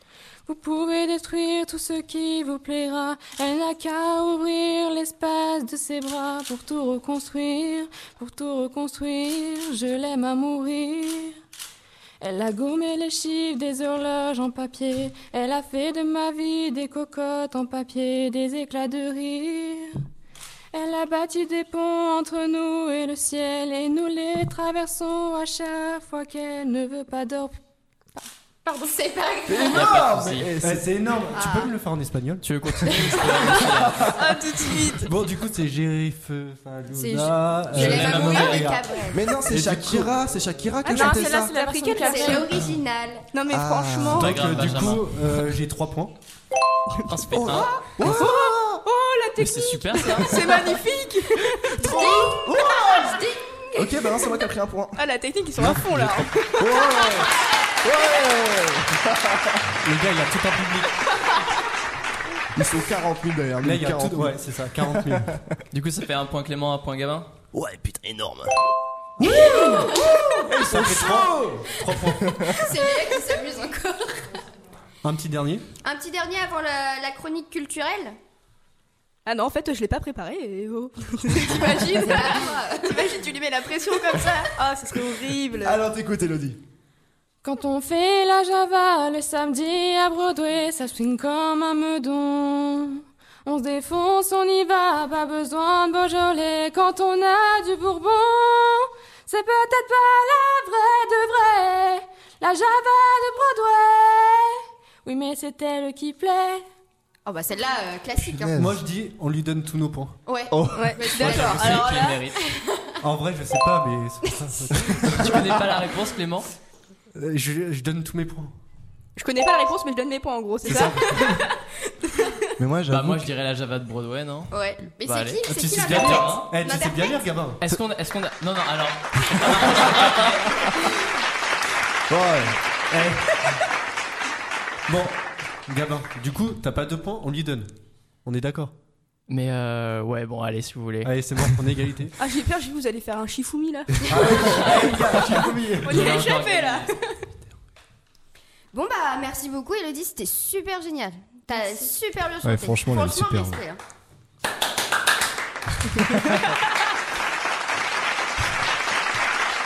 Vous pouvez détruire tout ce qui vous plaira, elle n'a qu'à ouvrir l'espace de ses bras pour tout reconstruire, pour tout reconstruire, je l'aime à mourir. Elle a gommé les chiffres des horloges en papier, elle a fait de ma vie des cocottes en papier, des éclats de rire. Elle a bâti des ponts entre nous et le ciel et nous les traversons à chaque fois qu'elle ne veut pas dormir. Pardon, c'est pas Euh, Y a pas de souci. Eh, c'est- c'est énorme. Tu Ah. peux me le faire en espagnol Tu veux continuer Ah tout de suite. Bon, du coup, c'est Gérif. Enfin, C'est Luna, Je euh, l'ai l'aime à pas mourir. mourir, Cabrel. Mais non, c'est Et du Shakira, c'est Shakira qui a non, chanté Ah, celle-là ça. c'est la personne préquelle. qui a la C'est chanson. original. Non mais Ah. franchement. Pas Donc, grave, euh, du Benjamin. coup, euh, j'ai 3 points. On se fait Oh, un. Oh, Mais c'est super ça. C'est magnifique ok, bah non, c'est moi qui a pris un point. Ah la technique ils sont à fond là Ouais. Ouais. Le gars, il y a tout un public. Ils sont 40 000 d'ailleurs. Là, mille il y a 40 tout. 000. Ouais, c'est ça, 40 000. Du coup, ça fait un point Clément, un point Gabin. Ouais, putain, énorme. ça fait 3 points. C'est les gars qui s'amusent encore. Un petit dernier. Un petit dernier avant la, la chronique culturelle. Ah non en fait je l'ai pas préparé et oh. T'imagines Ah, T'imagines tu lui mets la pression comme ça Ah ce serait horrible Alors t'écoutes, Elodie. Quand on fait la Java le samedi à Broadway, ça swing comme un meudon. On se défonce, on y va, pas besoin de Beaujolais. Quand on a du Bourbon, c'est peut-être pas la vraie de vraie, la Java de Broadway. Oui, mais c'est elle qui plaît Oh bah celle-là, euh, classique. Hein. Punaise. Moi je dis, on lui donne tous nos points. Ah, Ouais. Oh. ouais. bah, D'accord, alors qui là- mérite. En vrai, je sais pas, mais c'est pour ça. Tu connais pas la réponse, Clément Euh, Je, je donne tous mes points. Je connais pas la réponse, mais je donne mes points en gros, c'est ça Mais moi, j'avoue. Bah, moi, je dirais la Java de Broadway, non Ouais. Mais Bah, c'est allez. qui C'est tu qui sais bien l'interprète hein. Eh, tu sais bien L'interprète lire, gamin. Est-ce qu'on a, est-ce qu'on a. Non, non, alors. Ouais. Bon, gamin, du coup, t'as pas deux points, on lui donne. On est d'accord Mais euh, ouais, bon, allez, si vous voulez. Allez, c'est bon, on est égalité. Ah, j'ai peur, j'ai vu, vous allez faire un chifoumi là. On Il y y en a a encore échappé qui- là. Bon bah merci beaucoup Elodie, c'était super génial. T'as super bien chanté. Ouais, franchement, elle est superbe. respect, hein.